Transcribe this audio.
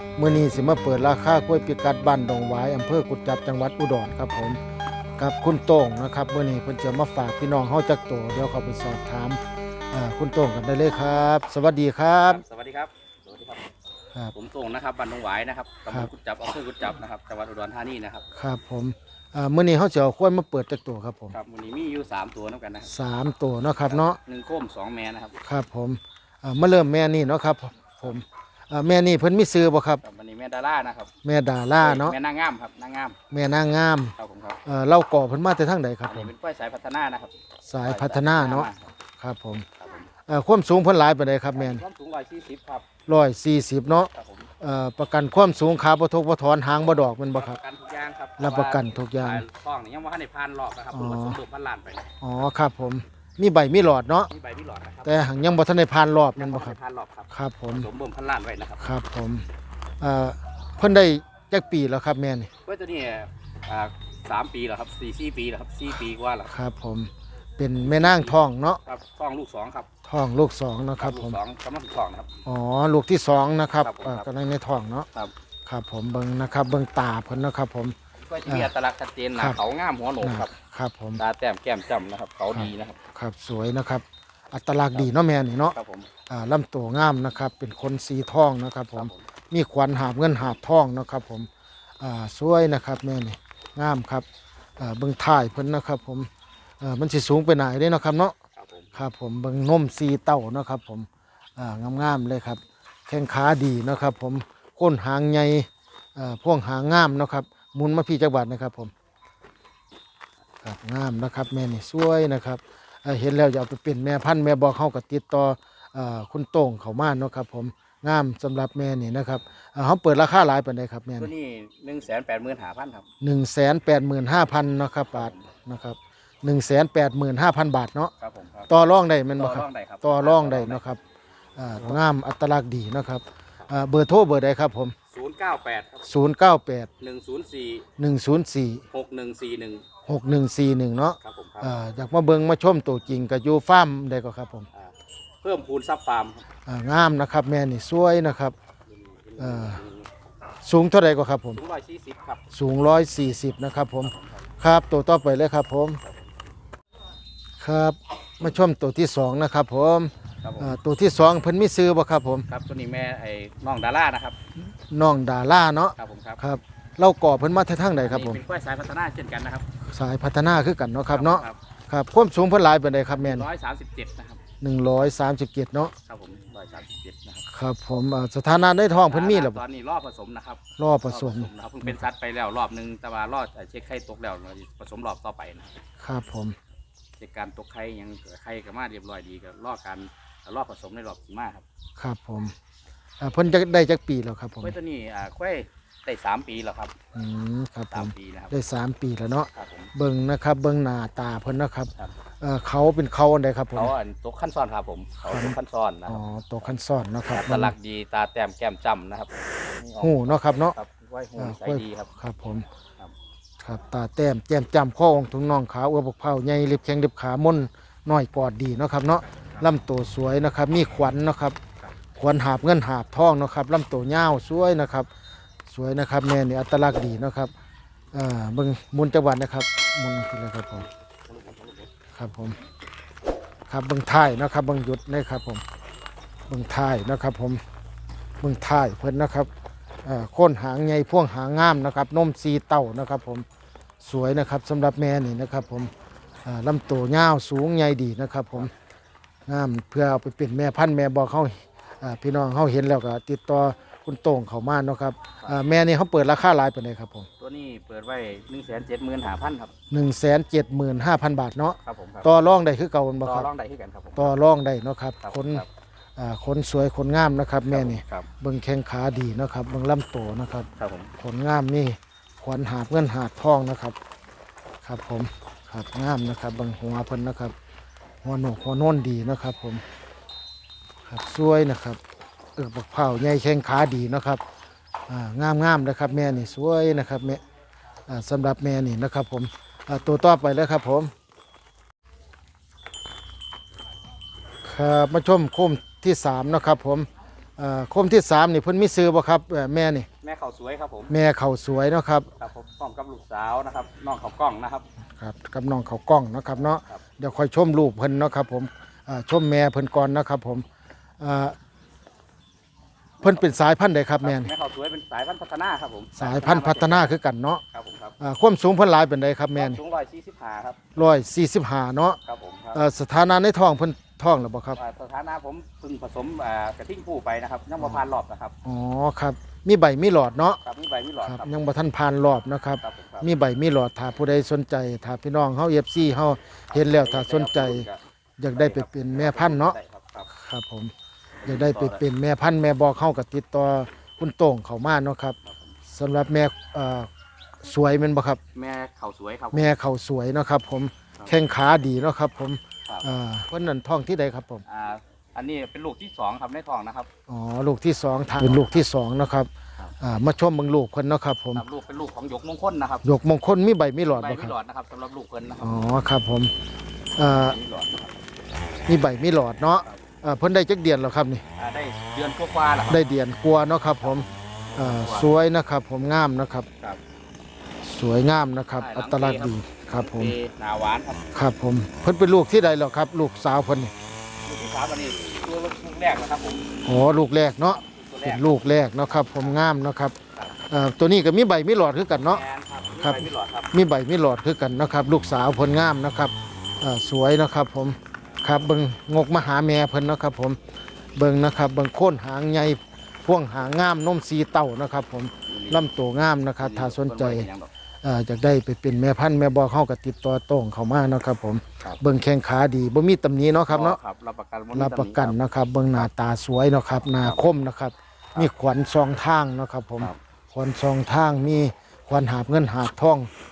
เมื่อนี้สิมาเปิดราคากล้วยปิกัดบ้านดงหวายอำเภอกุดจับจังหวัดอุดรครับผมกับคุณโต้งนะครับเมื่อนี้เพิ่นจะมาฝากพี่น้องเฮาจักโตเดี๋ยวเขาไปสอบถามอ่าคุณโต้งกันได้เลยครับ สวัสดีครับ สวัสดีครับ สวัสดีครับ ครับ ผมโต่งนะครับบันดงหวายนะครับตำบครัลบ กุดจับอำเภอกุดจับนะครับจังหวัดอุดรธานีนะครับ ครับผม อ่าเมื่อนี้เฮาจะเอากล้วยมาเปิดจักโตครับผมครับวันนี้มีอยู่สามตัวน้ำกันนะครับสามตัวเนาะครับเนาะหนึ่งโคมสองแม่นะครับครับผมอ่ามาเริ่มแม่นี่เนาะครับผมอ่าแม่นี่เพิ่นมีซื้อบ่ครับ ครับวันนี้แม่ดาร่านะครับแม่ดาล่าเนาะแม่นางงามครับนางงามแม่นางงามครับผมครับเอ่อเล่าก่อเพิ่นมาแต่ทางใดครับอันผนี้มเป็นกล้วยสายพัฒนานะครับสายพัฒนาเนาะครับครับผมครับผมเอ่อความสูงเพิ่นหลายปานใดครับแม่นความสูงร้อยสี่สิบครับ140เนาะครับผม เอ่อประกันความสูงขาบ่ทกบ่ถอนหางบ่ดอกแมันบ่ครับประกันทุกอย่างครับรับประกันทุกอย่างท้องนี่ยังว่าในพานหลอกนะครับอ๋อผสมดุพันล้านไปนะอ๋อครับผมมีใบมีหลอดเนาะนี่ใบพี่หลอดนะครับแต่หังยังบ่ทันได้ผ่านรอบแม่นบ่ยังครับในพานหลอกครับครับผมผสมบ่มพันล้านไว้นะครับครับผมเอ่อเพิ่นได้จักปีแล้วครับแม่นี่กล้วยตัวนี้อ่าสามปีแล้วครับสี่สี่ปีแล้วครับสี่ปีกว่าแล้วครับผมเป็นแม่นางทองเนาะครับท้องลูกสองครับ ทองลูกสองเนาะครับลูผกมสองกำลังท้องนะครับ อ๋อ ลูกที่สองนะครับครับผมเอ่อครับ กำลังในท้องเนาะ ครับครับผมเบิ่งนะครับ เบิ่งตาเพิ่นเนาะครับผม ก็จะมีอัตลักษณ์ชัดเจนหครันาบเขางามหัวโหนกครับ ครับผม ตาแต้มแก้มจ้ำนะครับ เขาดีนะครับ ครับสวยนะครับ อัตลักษณ์ดีเนาะแม่นี่เนาะ ครับผม อ่าลำตัวงามนะครับ เป็นคนสีทองนะครับผครัมบผม มีขวัญหาบเงินหาบทองนะครับผม อ่าสวยนะครับแม่นี่งามครับอ่าเบิ่งถ่ายเพิ่นนะครับผมเอ่อมันสิสูงไปไหนได้เนาะครับเนาะ ครับผมครับผมเบิ่งนมสีเต้านะครับผมอ่างามๆเลยครับ แข้งขาดีนะครับผมก้นหางใหญ่อ่าพ่วงหางงามนะครับหมุนมาพี่จักบาทนะครับผมครับงามนะครับแม่นี่สวยนะครับเอ่อเห็นแล้วอยากไปเป็นแม่พันธุ์แม่บอกเข้ากับติดต่ออ่าคุณโต้งเขามาเนาะครับผมงามสำหรับแม่นี่นะครับอ่าเขาเปิดราคาหลายปานใดครับแม่ตัวนี่นี้หนึ่งแสนแปดหมื่นหาพันครับหนึ่งแสนแปดหมื่นห้าพันนะครับบาทนะครับ หนึ่งแสนแปดหมื่นห้าพันบาทเนาะครับผมครับต่อรองได้แมันต่บ่อครับรองได้ครับต่อรองได้เนาะครับอ่างามอัตลักษณ์ดีเนาะครับอ่าเบอร์โทรเบอร์ใดครับผม ศูนย์เก้าแปดครับ098 หนึ่งศูนย์สี่104 หกหนึ่งสี่หนึ่ง6141 เนาะครับผมครับอ่าอยากมาเบิ่งมาชมตัวจริงกับอยู่ฟาร์มได้ก็ครับผมอ่าเพิ่มพูนซับฟาร์มครับอ่างามนะครับแม่นี่สวยนะครับอ่าสูงเท่าไหร่ก็ครับผม สูงร้อยสี่สิบครับ สูง 140 นะครับผม ครับตัวต่อไปเลยครับผม ครับมาชมตัวที่สองนะครับผมครับผมอ่าตัวที่สองเพิ่นมีซื้อบ่ครับผมครับตัวนี้แม่ไอ้น้องดาร่านะครับน้องดาล่าเนาะครับผมครับครับเราก่อเพิ่นมาแต่ทางใดครับผมเป็นกล้วยสายพัฒนาเช่นกันนะครับสายพัฒนาคือกันเนาะครับเนาะครับความสูงเพิ่นหลายปานใดครับแม่นร้อยสามสิบเจ็ดนะครับ137เนาะครับผมร้อยสามสิบเจ็ดนะครับครับผมอ่าสถานะในท้องเพิ่นมีแล้วตบ่อนนี้รอบผสมนะครับรอผสมนะครับเพิ่งเป็นซัดไปแล้วรอบหนึงแต่ว่ารอดเช็คไข่ตกแล้วเราจะผสมรอบต่อไปนะครับผม เช็คการตกไข่ยังไข่ก็มาเรียบร้อยดีก็รอการรอบผสมในรอบสีมาครับครับผมอ่าเพิ่นจะได้จักปีแล้วครับผม กล้วยตัวนี้อ่ากล้วยได้สามปีแล้วครับอืมครับผสามมปีนะครับได้สามปีแล้วเนาะครับผมเบิ่งนะครับ เบิ่งหน้าตาเพิ่นนะครับครับเอ่อเขาเป็นเขาอันใดครับผม เขาอันตกขั้นซ้อนครับผมเขาตกขั้นซ้อนนะอ๋คอรับตัวคันซ่อนเนาะครับตาลักดีตาแต้มแก้มจ้ำนะครับหูเนาะครับเนาะครับกล้วยหูอ่าใสดีครับครับผม ครับตาแต้มแจ่มจำข้อองถุงน่องขาวเอือบกเผาใหญ่เล็บแข็งเล็บขามนน้อยปอดดีเนาะครับเนาะลำตัวสวยนะครับ มีขวัญนะครับ ขวัญหาบเงินหาบทองนะครับลำตัวยาสวยนะครับ สวยนะครับแม่นี่อัตลักษณ์ดีนะครับเอ่าเบิ่งมุนจังหวัดนะครับมุนคืออะไรครับผมครับผมครับเบิ่งท้ายนะครับเบิ่งหยุดนะครับผมเบิ่งท้ายนะครับผมเบิ่งท้ายเพิ่นนะครับอ่าโค่นหางใหญ่พ่วงหางงามนะครับนมสีเต้านะครับผม สวยนะครับสำหรับแม่นี่นะครับ ผมอ่าลำตัวยาวสูงใหญ่ดีนะครับ ผมงามเพื่อเอาไปเป็นแม่พันธุ์แม่บอกเขาอ่าพี่น้องเขาเห็นแล้วก็ติดต่อคุณโต่งเขามาเนาะครับอ่าแม่นี่เขาเปิดราคาหลายไปเลยครับผมตัวนี้เปิดไว้หนึ่งแสนเจ็ดหมื่นหาพันครับหนึ่งแสนเจ็ดหมื่นห้าพันบาทเนาะครับผมครับต่อรองได้คือเก่าบ่ต่อครับรองได้ที่กันครับผมต่อรองได้เนาะครับรับคนรับอ่าคนสวยคนงามนะครับ แม่นี่ครับเบิ่งแข้งขาดีเนาะครับเบิ่งลำตัวนะครับครับผมขนงามนี่ ขวัญหาบเงินหาบทองนะครับ ครับผมครับงามนะครับบางหัวเพิ่นนะครับ หัวหนกหัวโน่นดีนะครับ ผมครับสวยนะครับเออบักเผาใหญ่แข้งขาดีนะครับอ่างามงามนะครับแม่นี่สวยนะครับแม่อ่าสำหรับแม่นี่นะครับ ผมอ่าตัวต่อไปแล้วครับ ผมครับมาชมโคมที่สามนะครับ ผม เอ่อโคมที่สามนี่เพิ่นมีซื้อบ่ครับเอ่อแม่นี่ แม่เขาสวยครับผมแม่เขาสวยเนาะครับครับผมพร้อมกับลูกสาวนะครับน้องเขากล้องนะครับ ครับกับน้องเขากล้องเนาะครับเนาะครับ เดี๋ยวคอยชมรูปเพิ่นเนาะครับผมอ่าชมแม่เพิ่นก่อนเนาะครับผมอ่าเพิ่นเป็นสายพันธุ์ใดครับแม่นี่แม่เขาสวยเป็นสายพันธุ์พัฒนาครับผมสายพันธุ์พัฒนาคือกันเนาะครับผมครับอ่าความสูงเพิ่นหลายเป็นใดครับแม่นี่สูงร้อยสี่สิบห้าครับร้อยสี่สิบห้าเนาะครับผมครับเอ่อสถานะในท้องเพิ่น ท้องแล้วบ่ครับ อ่าสถานะผมเพิ่งผสมอ่ากระทิ่งผู้ไปนะครับยังบ่ผ่านรอบนะครับอ๋อครับ มีใบมีหลอดเนาะครับมีใบมีหลอดครับครับยังบ่ทันผ่านรอบนะครับ ครับผมครับมีใบมีหลอดถ้าผู้ใดสนใจถ้าพี่น้องเฮา FC เฮาเห็นแล้วถ้าสนใจ อยากได้ไปเป็นแม่พันธุ์เนาะ ได้ครับครับ ครับผมอยากได้ไปเป็นแม่พันธุ์แม่บอกเฮาก็ติดต่อคุณโต่งเข้ามาเนาะครับสำหรับแม่เอ่อสวยแม่นบ่ครับ แม่เขาสวยครับ แม่เขาสวยเนาะครับ ผมครับ แข้งขาดีเนาะครับ ผม ครับอ่าเพิ่นนั่นท้องที่ใดครับผมอ่าอันนี้เป็นลูกที่สองครับในท้องนะครับ อ๋อลูกที่สองทางเป็นลูกที่สองเนาะครับครับ อ่ามาชมเบิ่งลูกเพิ่นเนาะครับ ผมครับลูกเป็นลูกของหยกมงคลนะครับหยกมงคลมีใบมีหลอดใบบ่คมีรับหลอดนะครับสำหรับลูกเพิ่นนะครัอ๋อครับผมอ่ามีหลอดนะครับมีใบมีหลอดเนาะเอ่อเพิ่นได้จักเดือนแล้วครับนี่อ่าได้เดือนกว่าๆแล้วครับ ได้เดือนกลัวาเนาะครับผมเอ่อสวยนะครับผมงามนะครับ ครับ สวยงามนะครับใช่อัตลักษณ์ดี ครับผมเปหนาหวานครับครับผม เพิ่นเป็นลูกที่ใดแล้วครับ ลูกสาวเพิ่นนี่ลูกที่สามอันนี้ตัวลูกแรกนะครับผมอ๋อลูกแรกเนาะตัวแรเป็นกลูกแรกเนาะครับ ผมงามเนาะครับครับเอ่อตัวนี้ก็มีใบมีหลอดคือกันเนาะ แมนครับครับใบมีหลอดครับมีใบมีหลอดคือกันเนาะครับ ลูกสาวเพิ่นงามนะครับเอ่อสวยเนาะครับ ผมครับเบิ่งงกมาหาแม่เพิ่นเนาะครับ ผมเบิ่งนะครับเบิ่งโค่นหางใหญ่พ่วงหางงามนมสีเต้านะครับ ผมลำตัวงามนะครับถ้าสนใจเอ่ ออยากได้ไปเป็นแม่พันธุ์แม่บอกเข้ากับติดต่อโต้งเข้ามาเนาะครับผมครับ เบิ่งแข้งขาดีบ่มีตำหนิเนาะครับเนาะครับรับประกันบ่มีรับประกันตำหนะครับ เบิ่งหน้าตาสวยเนาะครับหน้าคมนะครับ มีขวัญซองทางเนาะครับผมครับ ขวัญซองทางมีขวัญหาบเงินหาบทอง